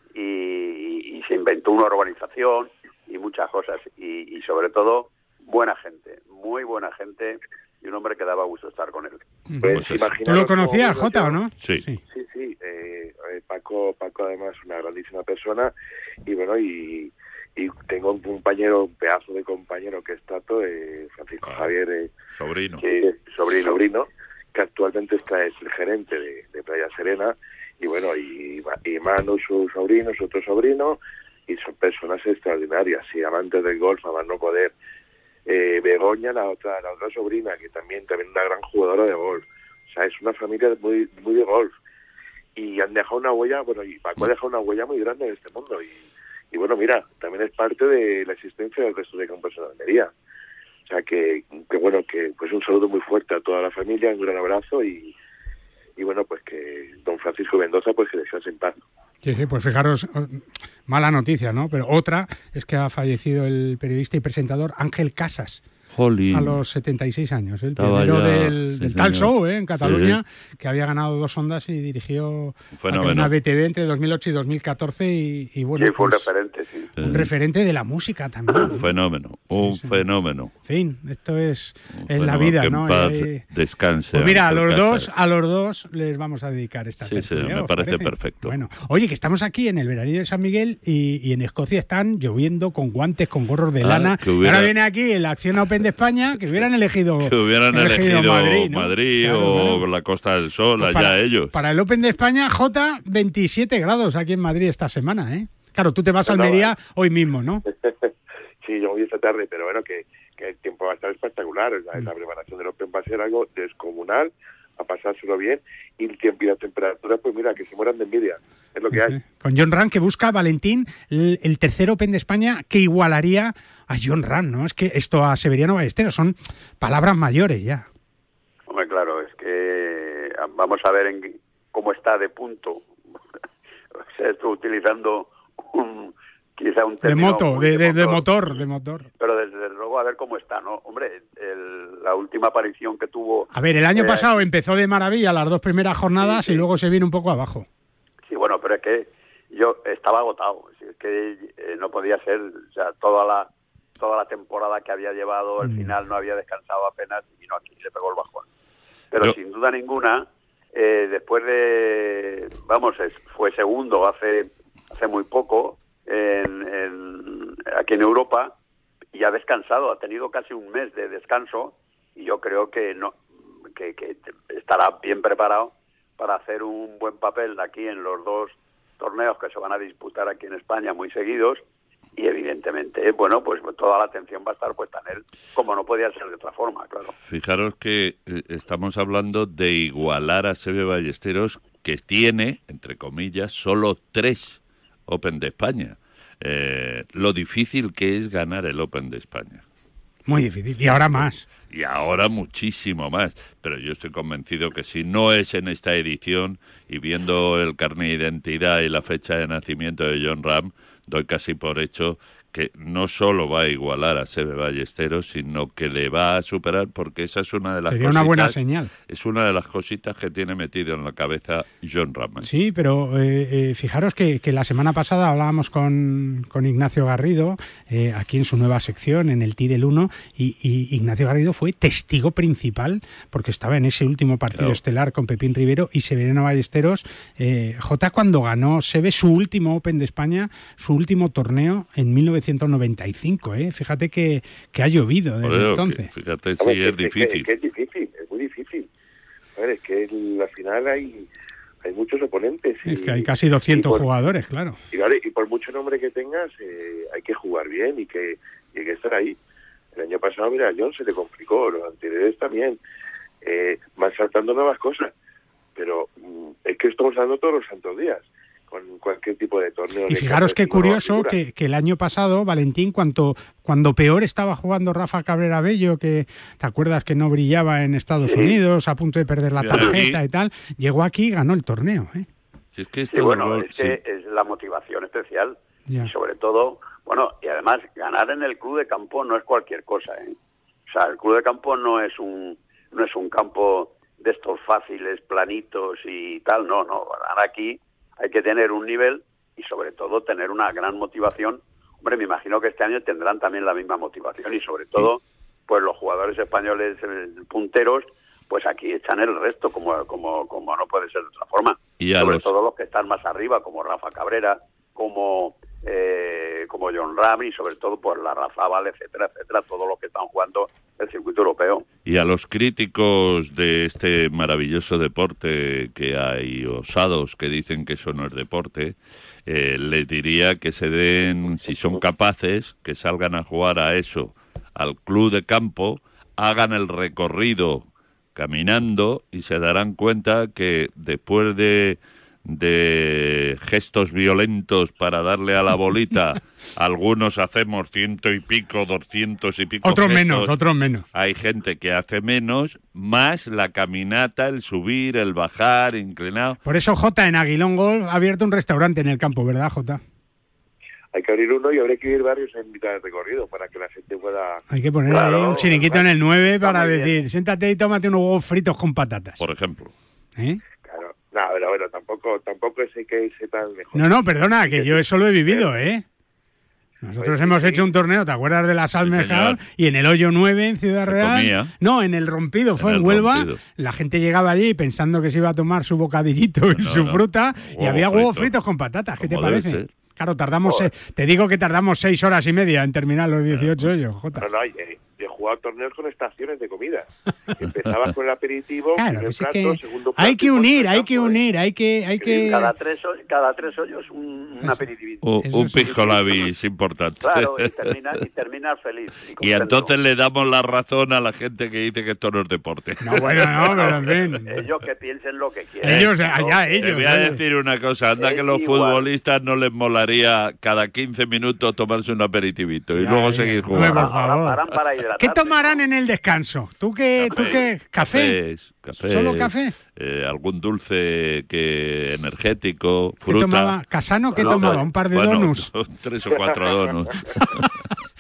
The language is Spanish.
y, y- y se inventó una urbanización y muchas cosas y, y sobre todo buena gente, muy buena gente y un hombre que daba gusto estar con él. Pues eso. ¿Tú lo conocías, Jota, o no? Sí. Sí, sí. eh, eh, Paco, Paco además una grandísima persona y bueno y, y tengo un compañero, un pedazo de compañero que es Tato, eh, Francisco Ah. Javier, eh, Sobrino. que, sobrino, sobrino, que actualmente está es el gerente de, de Playa Serena, y bueno, y, y Manu, su sobrino, su otro sobrino, y son personas extraordinarias, y amantes del golf, a más no poder. Eh, Begoña, la otra, la otra sobrina, que también, también una gran jugadora de golf. O sea, es una familia muy, muy de golf. Y han dejado una huella, bueno, y Paco ha dejado una huella muy grande en este mundo. Y, bueno, mira, también es parte de la existencia del resto de campos en Almería. O sea, que, que bueno, que pues un saludo muy fuerte a toda la familia, un gran abrazo y, y bueno, pues que don Francisco Mendoza, pues que descanse en paz. Sí, sí, pues fijaros, mala noticia, ¿no? Pero otra es que ha fallecido el periodista y presentador Ángel Casas. Jolín. A los 76 años, ¿eh? el Estaba pionero ya, del, sí, del tal show ¿eh? en Cataluña, que había ganado dos ondas y dirigió cadena BTV entre 2008 y 2014 y, y bueno, sí, fue un pues, referente, sí. un referente de la música también. Un fenómeno, un fenómeno. En fin, esto es en Bueno, la vida, en ¿no? paz hay- descanse. Pues mira, a los dos, a los dos les vamos a dedicar esta Sí, me ¿os parece perfecto. Bueno, oye, que estamos aquí en el veranillo de San Miguel y, y en Escocia están lloviendo con guantes, con gorros de Ah, lana. hubiera- Ahora viene aquí la Acción Open de España, que hubieran elegido, Que hubieran elegido Madrid, Madrid, ¿no? Claro, o claro. la Costa del Sol, Pues allá para, ellos. Para el Open de España, J, 27 grados aquí en Madrid esta semana, ¿eh? Claro, tú te vas a no, Almería hoy mismo, ¿no? sí, yo voy esta tarde, pero bueno, que, que el tiempo va a estar espectacular. Sea, La preparación del Open va a ser algo descomunal, a pasárselo bien, y el tiempo y la temperatura, pues mira, que se mueran de envidia. Es lo que hay. Con John Ram que busca Valentín el, el tercer Open de España que igualaría a John Ram, ¿no? Es que esto a Severiano Ballesteros son palabras mayores ya. Hombre, claro, es que ah, vamos a ver en, cómo está de punto. Se está utilizando un, quizá un De término moto, de, de- de motor, de motor. pero desde luego a ver cómo está, ¿no? Hombre, el- la última aparición que tuvo... A ver, el año eh, pasado empezó de maravilla las dos primeras jornadas y luego se viene un poco abajo. Sí, bueno, pero es que yo estaba agotado, es que eh, no podía ser, o sea, toda la toda la temporada que había llevado, al final no había descansado apenas y vino aquí y le pegó el bajón. Pero sin duda ninguna, eh, después de, vamos, es- fue segundo hace hace muy poco en, aquí en Europa y ha descansado, ha tenido casi un mes de descanso y yo creo que no que estará bien preparado para hacer un buen papel aquí en los dos torneos que se van a disputar aquí en España muy seguidos y evidentemente, bueno, pues toda la atención va a estar puesta en él, como no podía ser de otra forma, claro. Fijaros que eh, estamos hablando de igualar a Sebe Ballesteros, que tiene, entre comillas, solo tres Open de España. Eh, lo difícil que es ganar el Open de España. Muy difícil. Y ahora más. Y ahora muchísimo más. Pero yo estoy convencido que si no es en esta edición y viendo el carnet de identidad y la fecha de nacimiento de John Ram, doy casi por hecho que no solo va a igualar a Sebe Ballesteros, sino que le va a superar porque esa es una de las Sería una buena cositas- señal. Es una de las cositas que tiene metido en la cabeza John Ram. ¿eh? Sí, pero eh, eh, fijaros que, que la semana pasada hablábamos con, con Ignacio Garrido, eh, aquí en su nueva sección, en el TI del 1, y, y Ignacio Garrido fue testigo principal, porque estaba en ese último partido Claro. estelar con Pepín Rivero y Severino Ballesteros. Eh, J cuando ganó Sebe su último Open de España, su último torneo en 1995. ¿eh? Fíjate que, que ha llovido desde entonces. que fíjate si es que- difícil. Que, es difícil, es muy difícil. A ver, es que en la final hay, hay muchos oponentes. Es y- que hay casi 200 y por- jugadores, claro. Y, vale, y por mucho nombre que tengas, eh, hay que jugar bien y que, y hay que estar ahí. El año pasado, mira, a John se le complicó, los anteriores también. Eh, van saltando nuevas cosas. Pero mm, es que estamos hablando todos los santos días, con cualquier tipo de torneo. Y fijaros qué curioso que, que el año pasado, Valentín, cuanto, cuando peor estaba jugando Rafa Cabrera Bello, que te acuerdas que no brillaba en Estados Sí. Unidos, a punto de perder la tarjeta y tal, llegó aquí y ganó el torneo. ¿eh? Si es que Sí, bueno, no- es sí. que es la motivación especial Ya. y sobre todo, bueno, y además ganar en el club de campo no es cualquier cosa, ¿eh? O sea, el club de campo no es un no es un campo de estos fáciles, planitos y tal, no, no, ganar aquí hay que tener un nivel y sobre todo tener una gran motivación. Hombre, me imagino que este año tendrán también la misma motivación y sobre todo, pues los jugadores españoles eh, punteros, pues aquí echan el resto como como como no puede ser de otra forma Y sobre los- todo los que están más arriba, como Rafa Cabrera, como eh, como John Ram y sobre todo por la Razábal, etcétera, etcétera, todos los que están jugando el circuito europeo. Y a los críticos de este maravilloso deporte que hay osados que dicen que eso no es deporte, eh, les diría que se den, si son capaces, que salgan a jugar a eso, al club de campo, hagan el recorrido caminando y se darán cuenta que después de de gestos violentos para darle a la bolita. Algunos hacemos ciento y pico, doscientos y pico. Otros gestos. menos, otros menos. Hay gente que hace menos, más la caminata, el subir, el bajar, inclinado. Por eso Jota en Aguilón Golf ha abierto un restaurante en el campo, ¿verdad, Jota? Hay que abrir uno y habría que ir varios en mitad del recorrido para que la gente pueda... Hay que poner ahí un chiniquito en el 9 para decir, siéntate y tómate unos huevos fritos con patatas. Por ejemplo. ¿Eh? No, pero bueno, tampoco, tampoco ese que ese tan mejor. No, no, perdona, que yo eso lo he vivido, ¿eh? Nosotros hemos hecho un torneo, ¿te acuerdas de la Salmejal? Y en el hoyo 9 en Ciudad Real. comía. No, en el rompido, fue En en, el Huelva. rompido. La gente llegaba allí pensando que se iba a tomar su bocadillito y No, su no. fruta. y había huevos frito. fritos con patatas. ¿Qué te parece? ser. Claro, tardamos. Se- te digo que tardamos seis horas y media en terminar los 18 hoyos, Jota. No, no, eh, jugado torneos con estaciones de comida. Empezabas con el aperitivo, Claro, primer pues es plato, que segundo plato. hay que unir, hay campo, que unir, hay que, hay que. Cada tres, cada tres hoyos un, un aperitivito. Un, pisco labis importante. Claro, y terminar, y terminar feliz. y Y entonces le damos la razón a la gente que dice que esto no es deporte. No, bueno, no, pero en fin. Ellos que piensen lo que quieran. Ellos, allá Te ellos. voy a decir una cosa, anda Es que los igual. futbolistas no les molaría cada 15 minutos tomarse un aperitivito y Ya, luego ya. seguir jugando. por favor. Harán para hidratarse. ¿Qué tomarán en el descanso? ¿Tú qué? ¿Tú qué? ¿Café? Cafés, cafés, ¿Solo café? eh, algún dulce que energético, ¿Qué fruta. tomaba? ¿Casano qué No, tomaba? ¿Un par de bueno, donuts? Tres o cuatro donuts.